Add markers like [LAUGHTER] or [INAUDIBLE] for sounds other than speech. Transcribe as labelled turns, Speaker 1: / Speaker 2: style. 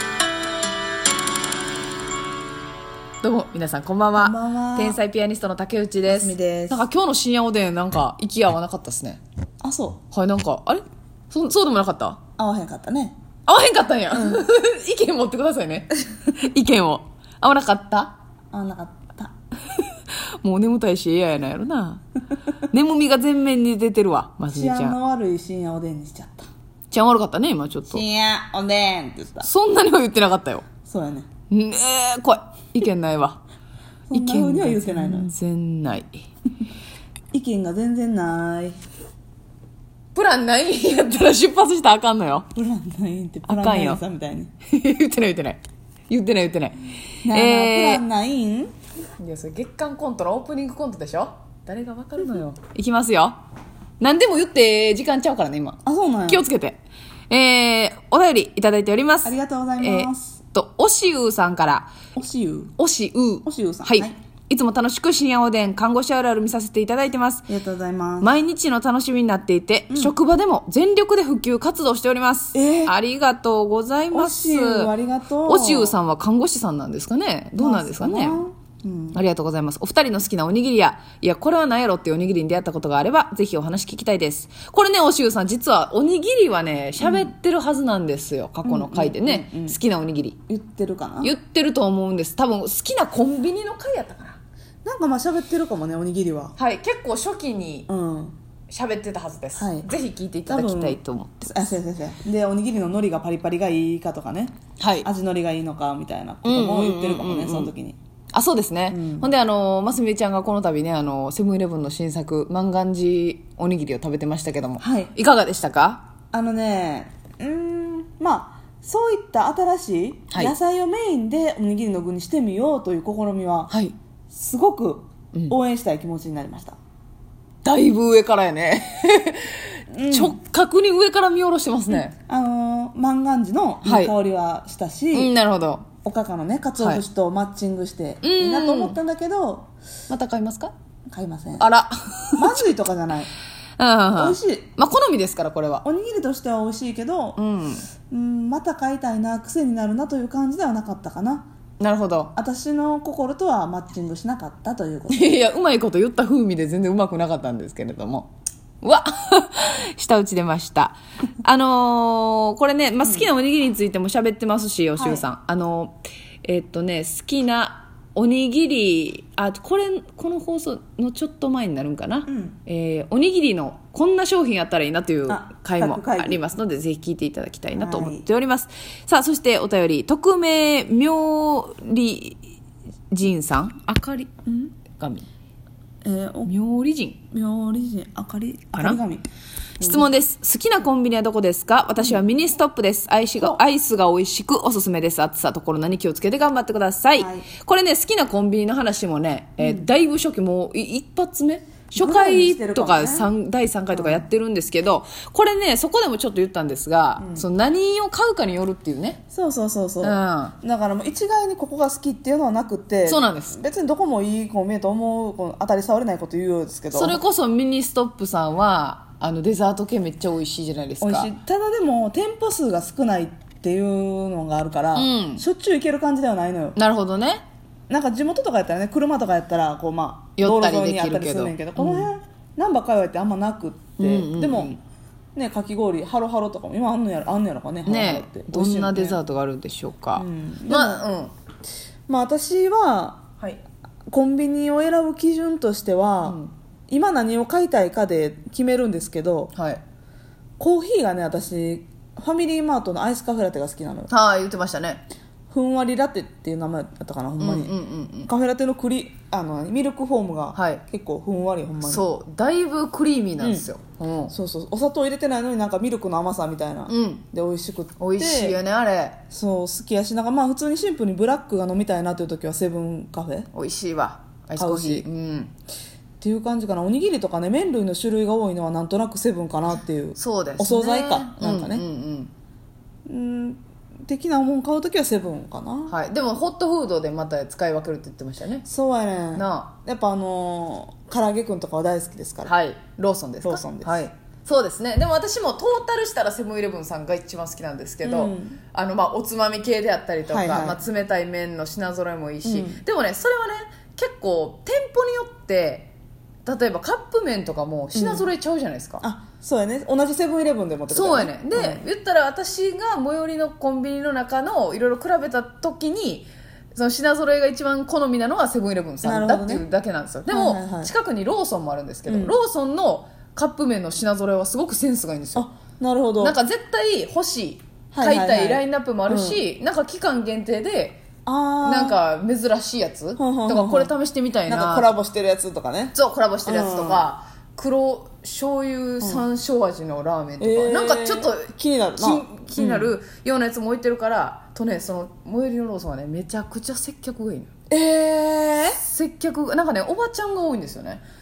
Speaker 1: どうも皆さんこんばんは
Speaker 2: こんばんは
Speaker 1: 天才ピアニストの竹内です
Speaker 2: ますみです
Speaker 1: なんか今日の深夜おでんなんか息合わなかったですね
Speaker 2: あ、そう。
Speaker 1: はいなんかあれそそうでもなかった
Speaker 2: 合わへんかったね。
Speaker 1: 合わへんかったんや、 [LAUGHS] 意見持ってください [LAUGHS] ね意見を合わなかった
Speaker 2: 合わなかった。
Speaker 1: もう眠たいし嫌やなんやろ [LAUGHS] な眠みが全面に出てるわますみち
Speaker 2: 治
Speaker 1: ゃ
Speaker 2: 安
Speaker 1: ん
Speaker 2: の悪い深夜おでんにしちゃった。
Speaker 1: 治安悪かったね今ちょっと
Speaker 2: 深夜おでんって言った。
Speaker 1: そんなには言ってなかったよ
Speaker 2: そうやね。
Speaker 1: ねえ怖い意見ないわ
Speaker 2: そんな風には言ってない
Speaker 1: 全
Speaker 2: のよ。
Speaker 1: 然ない
Speaker 2: 意見が全然ない。
Speaker 1: プランないんやったら出発したらあかんのよ
Speaker 2: プランないんって、プ
Speaker 1: あ
Speaker 2: ラン
Speaker 1: か
Speaker 2: なんい
Speaker 1: よ
Speaker 2: んさんみたいに。
Speaker 1: [LAUGHS] 言ってない言ってない言ってない言ってない
Speaker 2: なあ
Speaker 1: え
Speaker 2: プランないん
Speaker 1: ー、いやそれ月間コントのオープニングコントでしょ誰がわかるのよいきますよ何でも言って時間ちゃうからね今
Speaker 2: あ、そうなん
Speaker 1: 気
Speaker 2: や
Speaker 1: を。つけてえー、お便りいただいております
Speaker 2: ありがとうございます
Speaker 1: えー、とおしうさんから
Speaker 2: おしゆ。
Speaker 1: おしう
Speaker 2: おしうさん
Speaker 1: はい、
Speaker 2: はいい、
Speaker 1: つも楽しく深夜おでん看護師あるある見させていただいてます
Speaker 2: ありがとうございます。
Speaker 1: 毎日の楽しみになっていて、職場でも全力で普及活動しております、
Speaker 2: えー
Speaker 1: ありがとうございます
Speaker 2: おしゅうありがとう
Speaker 1: おしゅうさんは看護師さんなんですかねどうなんですかね、
Speaker 2: まあそううん
Speaker 1: ありがとうございますお二人の好きなおにぎりやいやこれは何やろっていうおにぎりに出会ったことがあればぜひお話聞きたいですこれねおしゅうさん実はおにぎりはね喋ってるはずなんですよ、過去の回でね、好きなおにぎり
Speaker 2: 言ってるかな
Speaker 1: 言ってると思うんです多分好きなコンビニの回やったかな
Speaker 2: なんかまあ喋ってるかもね、おにぎりは。
Speaker 1: はい結構初期に
Speaker 2: うん。
Speaker 1: 喋ってたはずです、
Speaker 2: はい
Speaker 1: ぜひ聞いていただきたいと思って
Speaker 2: あ、そうやそうやそうやで、おにぎりの海苔がパリパリがいいかとかね。
Speaker 1: はい
Speaker 2: 味のりがいいのかみたいなことも言ってるかも
Speaker 1: う
Speaker 2: ね
Speaker 1: んうんうんうん
Speaker 2: その時に
Speaker 1: あそうですね、ほんであのますみれちゃんがこの度ねあのセブンイレブンの新作万願寺おにぎりを食べてましたけども、
Speaker 2: はい
Speaker 1: かがでしたか
Speaker 2: あのねうーんまあそういった新しい
Speaker 1: はい
Speaker 2: 野菜をメインでおにぎりの具にしてみようという試みは
Speaker 1: はい
Speaker 2: すごく応援したい気持ちになりました、
Speaker 1: だいぶ上からや [LAUGHS] ね直角に上から見下ろしてますね、
Speaker 2: あのー万願寺のいい香りはしたし、
Speaker 1: うんなるほど
Speaker 2: おかかのねかつお節とマッチングして
Speaker 1: うん
Speaker 2: いいなと思ったんだけど、
Speaker 1: また買いますか
Speaker 2: 買いません
Speaker 1: あら
Speaker 2: まずいとかじゃない美
Speaker 1: うん
Speaker 2: 味しい
Speaker 1: [LAUGHS] まあ好みですからこれは
Speaker 2: おにぎりとしては美味しいけど、
Speaker 1: うん
Speaker 2: うんまた買いたいな癖になるなという感じではなかったかな
Speaker 1: なるほど
Speaker 2: 私の心とはマッチングしなかったということ
Speaker 1: いやうまいこと言った風味で全然うまくなかったんですけれどもうわ [LAUGHS] 舌打ち出ましたあのーこれね、まあ、好きなおにぎりについても喋ってますしおしゅうさん、あのーえっとね好きなおにぎりあこれこの放送のちょっと前になるんかな、
Speaker 2: ん
Speaker 1: えーおにぎりのこんな商品あったらいいなという
Speaker 2: あ
Speaker 1: 回も
Speaker 2: 企画会議
Speaker 1: ありますのでぜひ聞いていただきたいなと思っております、さあそしてお便り匿名妙理人さんあかりん神
Speaker 2: えー、お
Speaker 1: 妙理人
Speaker 2: 妙理人あかり
Speaker 1: あ
Speaker 2: あ
Speaker 1: ら
Speaker 2: かり神
Speaker 1: 質問です好きなコンビニはどこですか私はミニストップですアイスがアイスが美味しくおすすめです暑さとコロナに気をつけて頑張ってください、
Speaker 2: はい
Speaker 1: これね好きなコンビニの話もね、えーだいぶ初期もうい一発目初回と
Speaker 2: ぐら
Speaker 1: か
Speaker 2: いにしてるか
Speaker 1: 三第3回とかやってるんですけど、これねそこでもちょっと言ったんですが、その何を買うかによるっていうね
Speaker 2: そうそうそうそう、
Speaker 1: うん
Speaker 2: だからもう一概にここが好きっていうのはなくて
Speaker 1: そうなんです
Speaker 2: 別にどこもいいコンビニと思うこの当たり障れないこと言うようですけど
Speaker 1: それこそミニストップさんはあのデザート系めっちゃ美味しいじゃないです
Speaker 2: 美
Speaker 1: か
Speaker 2: 味しいただでも店舗数が少ないっていうのがあるから、
Speaker 1: うん
Speaker 2: しょっちゅう行ける感じではないのよ
Speaker 1: なるほどね
Speaker 2: なんか地元とかやったらね車とかやったらこうまあ
Speaker 1: 寄ったり
Speaker 2: 道路沿いにあったりするねんけど
Speaker 1: でき
Speaker 2: こ
Speaker 1: るけど
Speaker 2: の辺難波界隈ってあんまなくって、
Speaker 1: うんうんうん
Speaker 2: でもねかき氷ハロハロとかも今あんのやろあんのやろかねハロハロ
Speaker 1: ね
Speaker 2: って
Speaker 1: どんなデザ
Speaker 2: ー
Speaker 1: ートがあるんでしょうか、
Speaker 2: ん
Speaker 1: まあうん
Speaker 2: まあ私は
Speaker 1: はい
Speaker 2: コンビニを選ぶ基準としては、今何を買いたいかで決めるんですけど
Speaker 1: はい
Speaker 2: コーヒーがね私ファミリーマートのアイスカフェラテが好きなのよ
Speaker 1: はい言ってましたね
Speaker 2: ふんわりラテっていう名前だったかなほん
Speaker 1: うんう
Speaker 2: ま
Speaker 1: ん
Speaker 2: に、
Speaker 1: うん
Speaker 2: カフェラテの栗あのミルクフォームが
Speaker 1: はい
Speaker 2: 結構ふんわりほんまに、
Speaker 1: そうだいぶクリーミーなんですよ、うん
Speaker 2: そうそうお砂糖入れてないのになんかミルクの甘さみたいな、
Speaker 1: うん
Speaker 2: で美味しくって
Speaker 1: 美味しいよねあれ
Speaker 2: そう好きやしなんかまあ普通にシンプルにブラックが飲みたいなという時はセブンカフェっ
Speaker 1: 美味しいわアイスコーヒー
Speaker 2: 買
Speaker 1: うん、
Speaker 2: ていう感じかなおにぎりとかね麺類の種類が多いのはなんとなくセブンかなっていう
Speaker 1: そうです、ね、
Speaker 2: お惣菜かなんかね
Speaker 1: うんうん
Speaker 2: うん的なもん買う時はセブンかな
Speaker 1: うんはい、でもホットフードでまた使い分けるって言ってましたね
Speaker 2: そうやねん
Speaker 1: な
Speaker 2: やっぱあのー唐揚げくんとかは大好きですから
Speaker 1: はいローソンですか
Speaker 2: ローソンです
Speaker 1: はいそうですねでも私もトータルしたらセブンイレブンさんが一番好きなんですけど、
Speaker 2: うん
Speaker 1: あのまあおつまみ系であったりとか、
Speaker 2: はいはい
Speaker 1: まあ、冷たい麺の品揃えもいいし、
Speaker 2: うん
Speaker 1: でもねそれはね結構店舗によって例えばカップ麺とかも品揃えちゃうじゃないですか、
Speaker 2: あそうやね同じセブンイレブンでもってこと
Speaker 1: そうや
Speaker 2: や
Speaker 1: ねで、言ったら私が最寄りのコンビニの中のいろいろ比べた時にその品揃えが一番好みなのはセブンイレブンさんだ
Speaker 2: なる
Speaker 1: っ
Speaker 2: ほ
Speaker 1: て
Speaker 2: ど
Speaker 1: い
Speaker 2: ね
Speaker 1: うだけなんですよ、
Speaker 2: はい
Speaker 1: で
Speaker 2: はい
Speaker 1: も、
Speaker 2: はい
Speaker 1: 近くにローソンもあるんですけど、
Speaker 2: うん
Speaker 1: ローソンのカップ麺の品揃えはすごくセンスがいいんですよ
Speaker 2: あなるほど
Speaker 1: なんか絶対欲しい
Speaker 2: はい
Speaker 1: 買
Speaker 2: はい
Speaker 1: い
Speaker 2: はい
Speaker 1: たいラインナップもあるし、なんか期間限定で
Speaker 2: あー
Speaker 1: なんか珍しいやつと
Speaker 2: ほんほんほんほん
Speaker 1: かこれ試してみたい
Speaker 2: な
Speaker 1: なん
Speaker 2: かコラボしてるやつとかね
Speaker 1: そうコラボしてるやつとか、黒醤油山椒味のラーメンとか、
Speaker 2: えー
Speaker 1: なんかちょっと
Speaker 2: 気になるな
Speaker 1: 気気になるようなやつも置いてるから、とねその最寄りのローソンはねめちゃくちゃ接客がいいの
Speaker 2: ええ
Speaker 1: 接客がなんかねおばちゃんが多いんですよね、